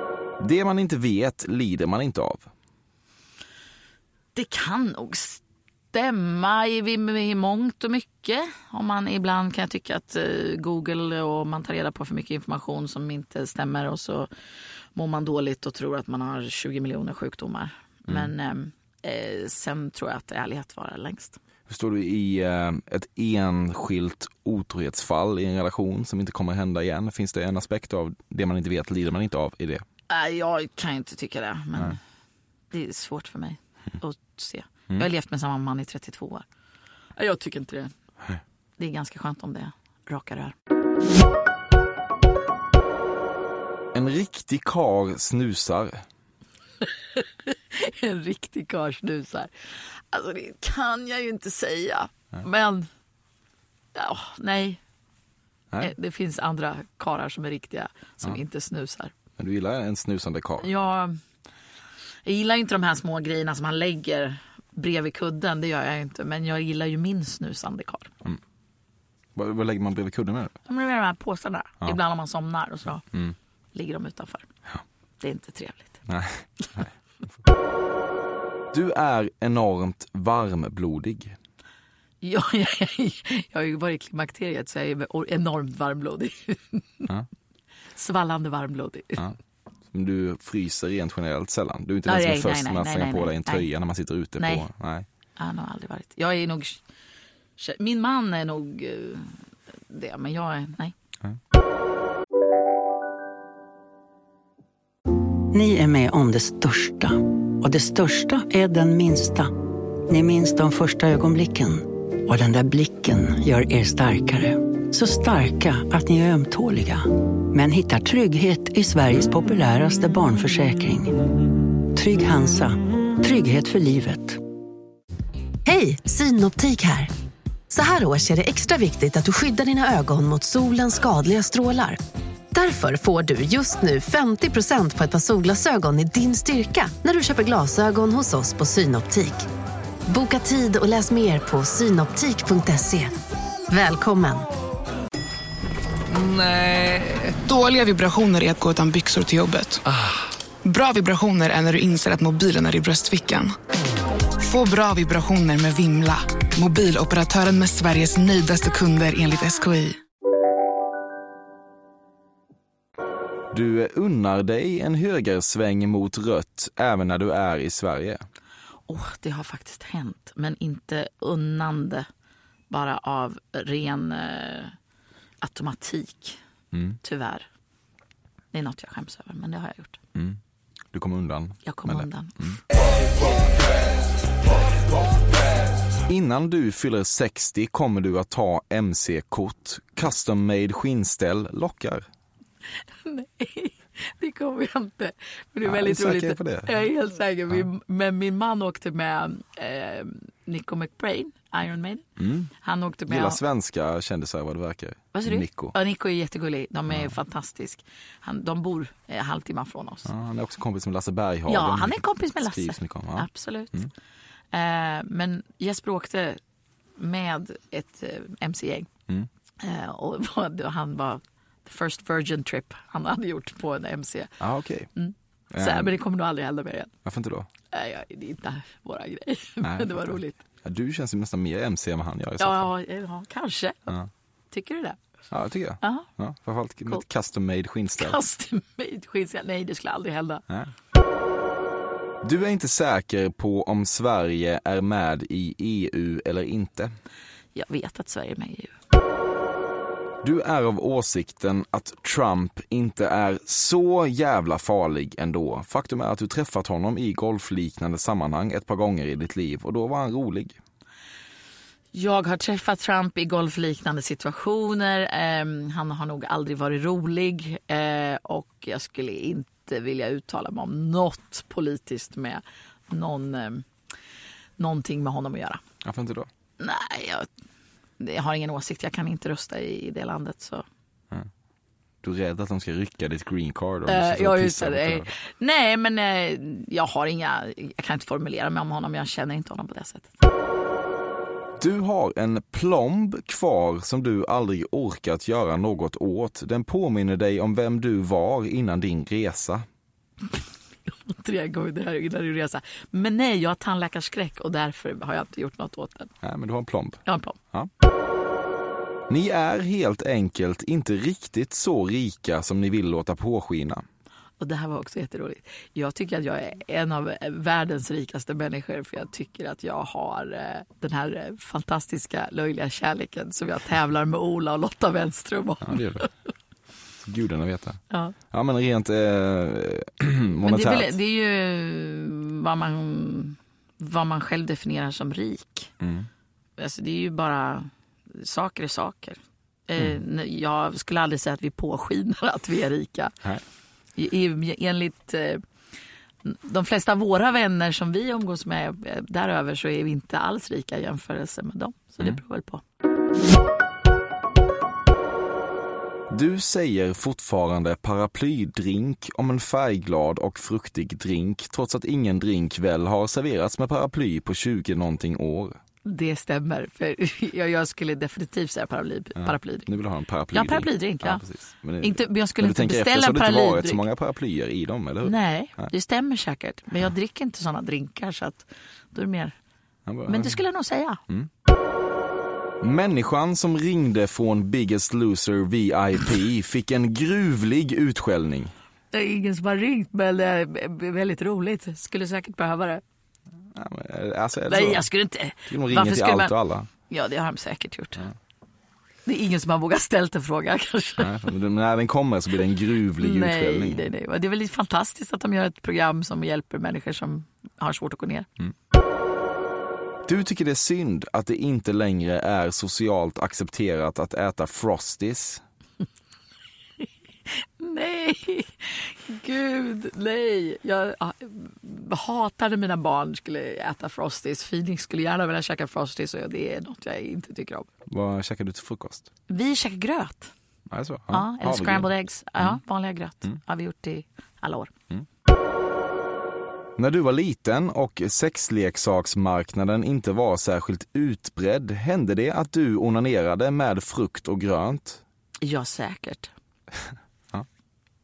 det man inte vet lider man inte av. Det kan nog stämma i, i, i mångt och mycket. Om man ibland kan jag tycka att eh, Google och man tar reda på för mycket information som inte stämmer och så mår man dåligt och tror att man har 20 miljoner sjukdomar. Men ehm, eh, sen tror jag att ärlighet varar längst. Hur står du i eh, ett enskilt otrohetsfall i en relation som inte kommer hända igen? Finns det en aspekt av det man inte vet lider man inte av i det? Äh, jag kan ju inte tycka det, men det är svårt för mig att se. Jag har levt med samma man i 32 år. Äh, Jag tycker inte det. Det är ganska skönt om det är raka rör. En riktig kar snusar. en riktig karl snusar. Alltså det kan jag ju inte säga. Men ja, nej. Nej. Eh, Det finns andra karar som är riktiga som inte snusar. Men du gillar en snusande kar? Jag, jag gillar ju inte de här små grejerna som man lägger bredvid kudden. Det gör jag ju inte. Men jag gillar ju min snusande karl. Vad, vad lägger man bredvid kudden med? Ja, Men det är de här påsarna. Ibland om man somnar och så ligger de utanför. Det är inte trevligt. Nej. Du är enormt varmblodig. Jag, jag, jag har ju varit i klimakteriet så jag är enormt varmblodig. Svallande varmblodig. Du fryser rent generellt sällan. Du är inte den Nej, som nej, är först nej, med att nej, slänga nej, på dig nej, en nej. tröja när man sitter ute. Nej. På. Nej. Han har aldrig varit. Jag är nog... Min man är nog eh, det, men jag är... Nej. Ni är med om det största. Och det största är den minsta. Ni minns de första ögonblicken. Och den där blicken gör er starkare. Så starka att ni är ömtåliga. Men hittar trygghet i Sveriges populäraste barnförsäkring. Trygg Hansa. Trygghet för livet. Hej, Synoptik här. Så här års är det extra viktigt att du skyddar dina ögon mot solens skadliga strålar. Därför får du just nu 50% på ett par solglasögon i din styrka när du köper glasögon hos oss på Synoptik. Boka tid och läs mer på synoptik.se. Välkommen! Dåliga vibrationer är att gå utan byxor till jobbet. Bra vibrationer är när du inser att mobilen är i bröstfickan. Få bra vibrationer med Vimla. Mobiloperatören med Sveriges nöjdaste kunder enligt SKI. Du unnar dig en högersväng mot rött även när du är i Sverige. Åh, det har faktiskt hänt, men inte unnande. Bara av ren eh, automatik, Mm. tyvärr. Det är något jag skäms över, men det har jag gjort. Du kommer undan. Jag kom med det. undan. Innan du fyller 60 kommer du att ta mc-kort. Custom made skinnställ lockar. Nej, det kommer jag inte. Men det är Ja, väldigt är du roligt. säker på det? Jag är helt säker. Min, men min man åkte med eh, Nico McBrain, Iron Maiden. Han åkte med... Mm. Gillar svenska kändisar vad det verkar. Vad sa du? Nico. Ja, Nico är jättegullig. De är fantastisk. Han, de bor eh, halvtimme från oss. Ja, han är också kompis med Lasse Berghagen. Ja, han är kompis med Lasse. Skrivs mycket om, ja. Mm. Absolut. Mm. Eh, men Jesper åkte med ett eh, mc-gäng Eh, och vad- han var the first virgin trip han hade gjort på en MC. Ja, ah, okej. Så här, men det kommer nog aldrig hända mer igen. Varför inte då? Nej, jag- det är inte våra grejer. Nej, men det var fattar. roligt. Ja, du känns ju nästan mer MC än vad han gör i så fall. Ja, ja, ja, kanske. Tycker du det? Ja, det tycker jag. Ja. Ja, framförallt med Coolt. ett custom made skinnställ. Custom made skinnskalle? Nej, det skulle aldrig hända. Du är inte säker på om Sverige är med i EU eller inte. Jag vet att Sverige är med i EU. Du är av åsikten att Trump inte är så jävla farlig ändå. Faktum är att du träffat honom i golfliknande sammanhang ett par gånger i ditt liv och då var han rolig. Jag har träffat Trump i golfliknande situationer. Ehm, han har nog aldrig varit rolig eh, och jag skulle inte vilja uttala mig om något politiskt med någon, ehm, någonting med honom att göra. Varför inte då? Nej, jag, jag har ingen åsikt. Jag kan inte rösta i, i det landet. Så. Du är rädd att de ska rycka ditt green card? och Eh, sitta och jag utser pissa mot dig. det. Nej, men eh, jag har inga... Jag kan inte formulera mig om honom. Jag känner inte honom på det sättet. Du har en plomb kvar som du aldrig orkat göra något åt. Den påminner dig om vem du var innan din resa. Tre gånger det här innan du resa. Men nej, jag har tandläkarskräck och därför har jag inte gjort något åt den. Nej, men du har en plomb. Jag har en plan. Ni är helt enkelt inte riktigt så rika som ni vill låta påskina. Och det här var också jätteroligt. Jag tycker att jag är en av eh, världens rikaste människor för jag tycker att jag har eh, den här eh, fantastiska löjliga kärleken som jag tävlar med Ola och Lotta Wenström om. Ja, det gör du. Gudarna vet det. Ja. Ja, men rent eh, Men det, monetärt. är väl, det är ju vad man, vad man själv definierar som rik. Mm. Alltså, det är ju bara saker är saker. Eh, Mm. nej, Jag skulle aldrig säga att vi påskinar att vi är rika. Nej. I- i- Enligt eh, de flesta av våra vänner som vi umgås med eh, däröver så är vi inte alls rika i jämförelse med dem. Så Mm. det beror väl på. Du säger fortfarande paraplydrink om en färgglad och fruktig drink trots att ingen drink väl har serverats med paraply på 20 någonting år. Det stämmer. För jag, jag skulle definitivt säga paraply, paraply. Nu vill du ha en paraplydrink. Ja, paraplydrink. Ja. precis. Men det- Inte, men jag skulle När du inte tänker beställa efter så har det inte varit paraplydrink. så många paraplyer i dem, eller hur? Nej, Nej. det stämmer säkert. Men jag dricker inte såna drinkar. Så att då är det mer. Han bara, "Ah." Men det skulle jag nog säga. Mm. Människan som ringde från Biggest Loser VIP fick en gruvlig utskällning. Det är ingen som har ringt, men det är väldigt roligt. Skulle säkert behöva det. Ja, men, Alltså, är det Nej, så? jag skulle inte... Skulle de ringer till allt och man... alla. Ja, det har de säkert gjort. Det är ingen som har vågat ställt en fråga kanske. Nej, men den- när den kommer så blir det en gruvlig Nej, utskällning. nej, nej. Och Det är väl lite fantastiskt att de gör ett program som hjälper människor som har svårt att gå ner. Du tycker det är synd att det inte längre är socialt accepterat att äta frosties. Nej, gud, nej. Jag ah, hatar när mina barn skulle äta Frosties. Phoenix skulle gärna vilja käka Frosties och det är något jag inte tycker om. Vad käkar du till frukost? Vi käkar gröt, Nej, så. ja. eller havregryn. scrambled eggs. Mm. Ja, vanliga gröt har vi gjort i alla år. När du var liten och sexleksaksmarknaden inte var särskilt utbredd hände det att du onanerade med frukt och grönt? Ja, säkert.